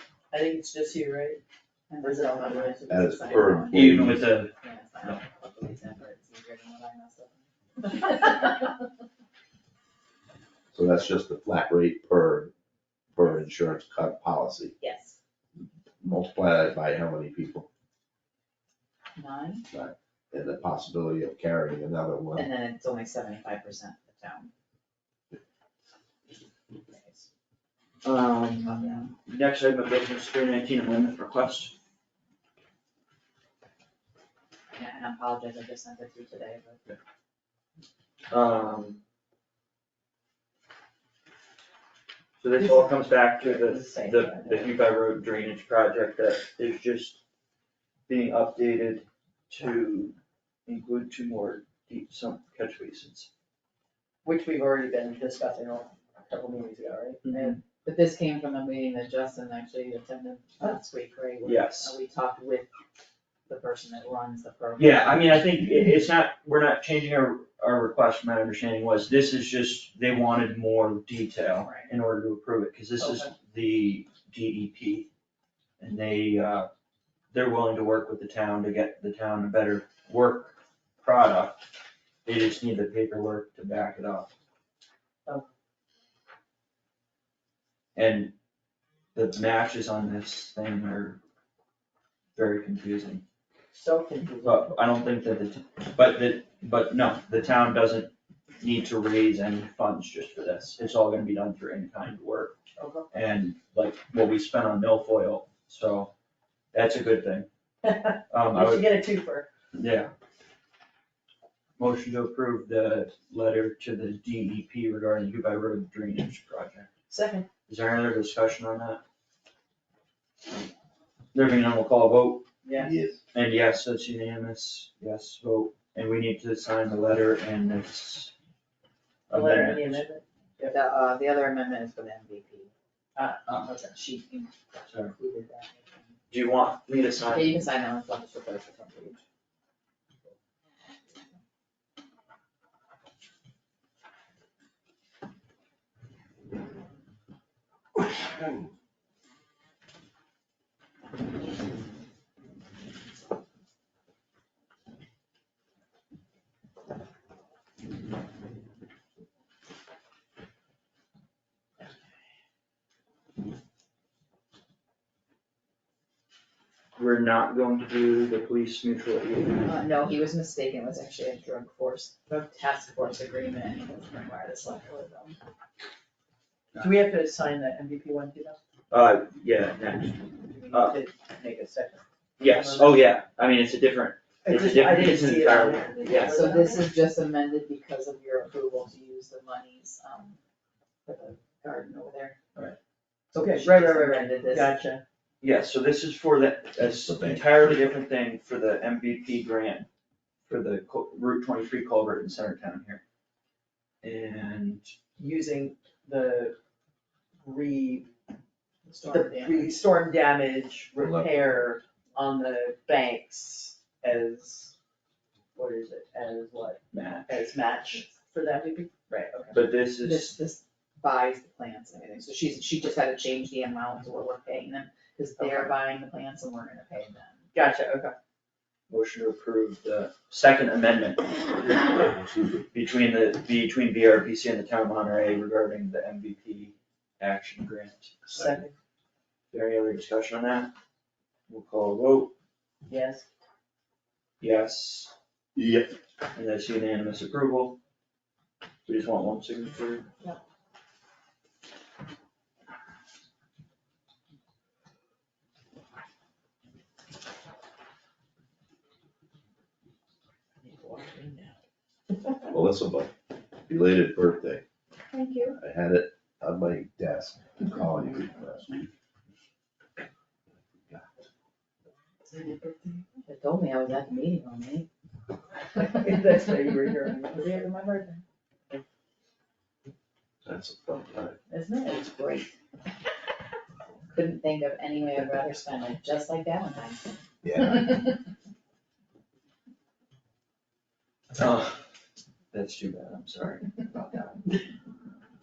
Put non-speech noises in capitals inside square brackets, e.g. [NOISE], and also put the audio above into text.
I think it's just you, right? Or is it all that way? that is per employee, Even with the, Yeah, it's not all separate, it's easier than what I messed up. so that's just the flat rate per, per insurance cut policy. [LAUGHS] Yes, Multiply that by how many people nine, and the possibility of carrying another one. and then it's only seventy-five percent of the town. um, next item of business, three nineteen amendment request. Yeah, and I apologize, I just sent it through today, but. Um. So this all comes back to the It's safe. the, the Hubei Road drainage project that is just being updated to include two more deep sump catch basins. Which we've already been discussing a couple meetings ago, right? Mm-hmm. But this came from a meeting that Justin actually attended last week, right? where Yes. We talked with the person that runs the program. Yeah, I mean, I think i it's not, we're not changing our, our request, my understanding was, this is just, they wanted more detail Right. in order to approve it, cause this is the DEP. And they, uh, they're willing to work with the town to get the town a better work product, they just need the paperwork to back it up. Oh. And the matches on this thing are very confusing. So confusing. But I don't think that the, t- but the, but no, the town doesn't need to raise any funds just for this, it's all gonna be done through in-kind work. [LAUGHS] Okay. And like what we spent on milfoil, so that's a good thing. Um, I You should would, get a twofer. yeah. Motion to approve the letter to the DEP regarding Dubai Road drainage project. Second. Is there any other discussion on that? There being none, we'll call a vote. Yeah. Yes. And yes, that's unanimous, yes vote, and we need to sign the letter and this The letter and the amendment. amendment. The, uh, the other amendment is for the MVP. Ah, ah, Uh, um, okay. She Sorry. included that. Do you want me to Yeah, sign? you can sign that one, as long as it's the first one, please. We're not going to do the police mutual aid. Uh, no, he was mistaken, it was actually a drug force, drug task force agreement, and it doesn't require the select board though. Do we have to sign the MVP one too though? Uh, yeah, next. Do we Uh. need to make a second? yes, oh yeah, I mean, it's a different, I It's a just- different- I didn't it's an see it on entire- there. yeah. So this is just amended because of your approval to use the monies, um, for the garden over there. Okay, She right, just right, right, amended right, this. gotcha. yeah, so this is for the, it's The an bank. entirely different thing for the MVP grant for the cul- Route twenty-three culvert in Centertown here. And Using the re, Storm the damage. re, storm damage Love. repair on the banks as, what is it, as what, Matt, as match for that MVP? Right, okay. but this is. This, this buys the plants and everything, so she's, she just had to change the amount to what we're paying them, cause they're Okay. buying the plants and we're gonna pay them. Gotcha, okay. Motion to approve the [LAUGHS] second amendment between the, between VRPC and the town of Monterey regarding the MVP action grant. Second, Is there any other discussion on that? We'll call a vote, yes. yes, Yep. and that's unanimous approval. We just want one signature. Melissa, but belated birthday. Thank you. I had it on my desk, calling you last week. They told me I was at the meeting on me. [LAUGHS] [LAUGHS] That's why you [LAUGHS] were here. Yeah, it was my birthday. That's a fun time. Isn't it? It's great. Couldn't think of any way I'd rather spend it, just like Valentine's. [LAUGHS] Yeah, Oh, that's too bad, I'm sorry about that.